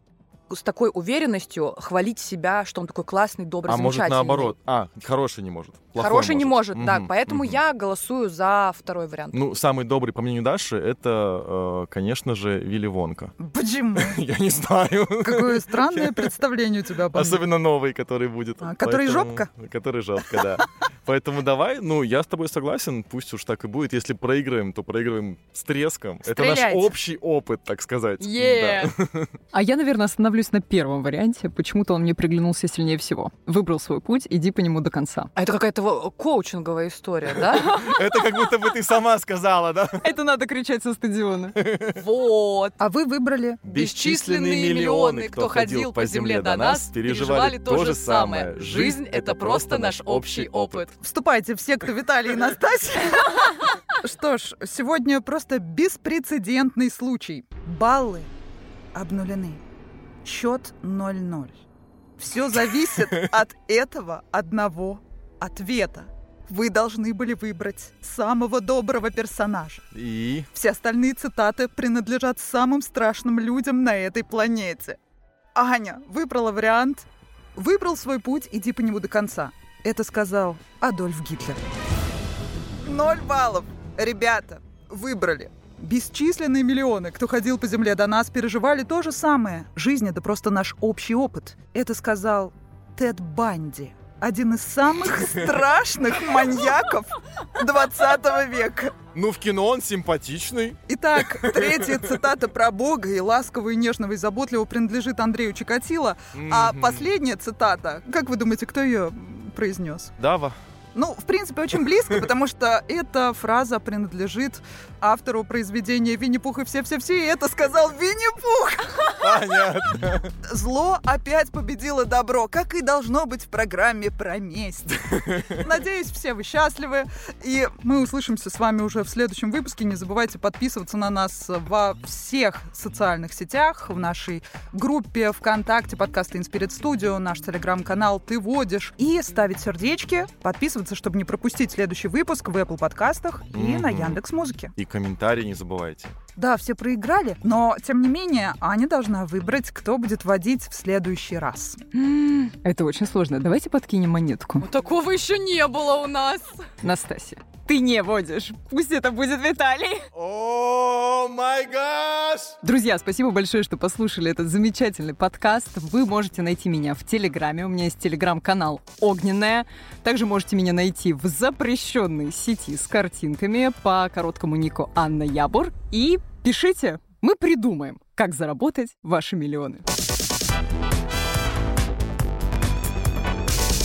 с такой уверенностью хвалить себя, что он такой классный, добрый, А может замечательный. наоборот? А, хороший не может. плохой Хороший не может, да. Мгм, Поэтому мгм. я голосую за второй вариант. Ну, самый добрый, по мнению Даши, это, э, конечно же, Вилли Вонка. Почему? Я не знаю. Какое странное представление у тебя обо мне. Особенно новый, который будет. А, который Поэтому- жопка? Который жопка, да. Поэтому давай, ну, я с тобой согласен, пусть уж так и будет. Если проигрываем, то проигрываем с треском. Это наш Стреляйте. общий опыт, так сказать. Е. Да. А я, наверное, остановлюсь на первом варианте. Почему-то он мне приглянулся сильнее всего. Выбрал свой путь, иди по нему до конца. А это какая-то во- коучинговая история, да? Это как будто бы ты сама сказала, да? Это надо кричать со стадиона. Вот. А вы выбрали Бесчисленные миллионы, кто ходил по земле до нас, переживали то же самое. Жизнь — это просто наш общий опыт. Вступайте в секту Виталия и Настасья. Что ж, сегодня просто беспрецедентный случай. Баллы обнулены. Счет 0-0. Все зависит от этого одного ответа. Вы должны были выбрать самого доброго персонажа. И Все остальные цитаты принадлежат самым страшным людям на этой планете. Аня выбрала вариант «Выбрал свой путь, иди по нему до конца». Это сказал Адольф Гитлер. Ноль баллов. Ребята, выбрали. Бесчисленные миллионы, кто ходил по земле до нас, переживали то же самое. Жизнь — это просто наш общий опыт. Это сказал Тед Банди, один из самых страшных маньяков 20 века. ну в кино он симпатичный. Итак, третья цитата про Бога и ласкового, и нежного, и заботливого принадлежит Андрею Чикатило. А Мгм. последняя цитата, как вы думаете, кто ее произнес? Дава. Ну, в принципе, очень близко, потому что эта фраза принадлежит автору произведения «Винни-Пух и все-все-все», и это сказал Винни-Пух! Понятно. Зло опять победило добро, как и должно быть в программе про месть. Надеюсь, все вы счастливы, и мы услышимся с вами уже в следующем выпуске. Не забывайте подписываться на нас во всех социальных сетях, в нашей группе ВКонтакте, подкасты Inspirit Studio, наш телеграм-канал «Ты водишь», и ставить сердечки, подписываться, чтобы не пропустить следующий выпуск в Apple подкастах и на Мгм. Яндекс Музыке. И комментарии не забывайте. Да, все проиграли, но, тем не менее, Аня должна выбрать, кто будет водить в следующий раз. Это очень сложно. Давайте подкинем монетку. Вот Такого еще не было у нас. Настасья, ты не водишь. Пусть это будет Виталий. О май гаш! Друзья, спасибо большое, что послушали этот замечательный подкаст. Вы можете найти меня в Телеграме. У меня есть Телеграм-канал «Огненная». Также можете меня найти в запрещенной сети с картинками по короткому нику Анна Ябор. И пишите, мы придумаем, как заработать ваши миллионы.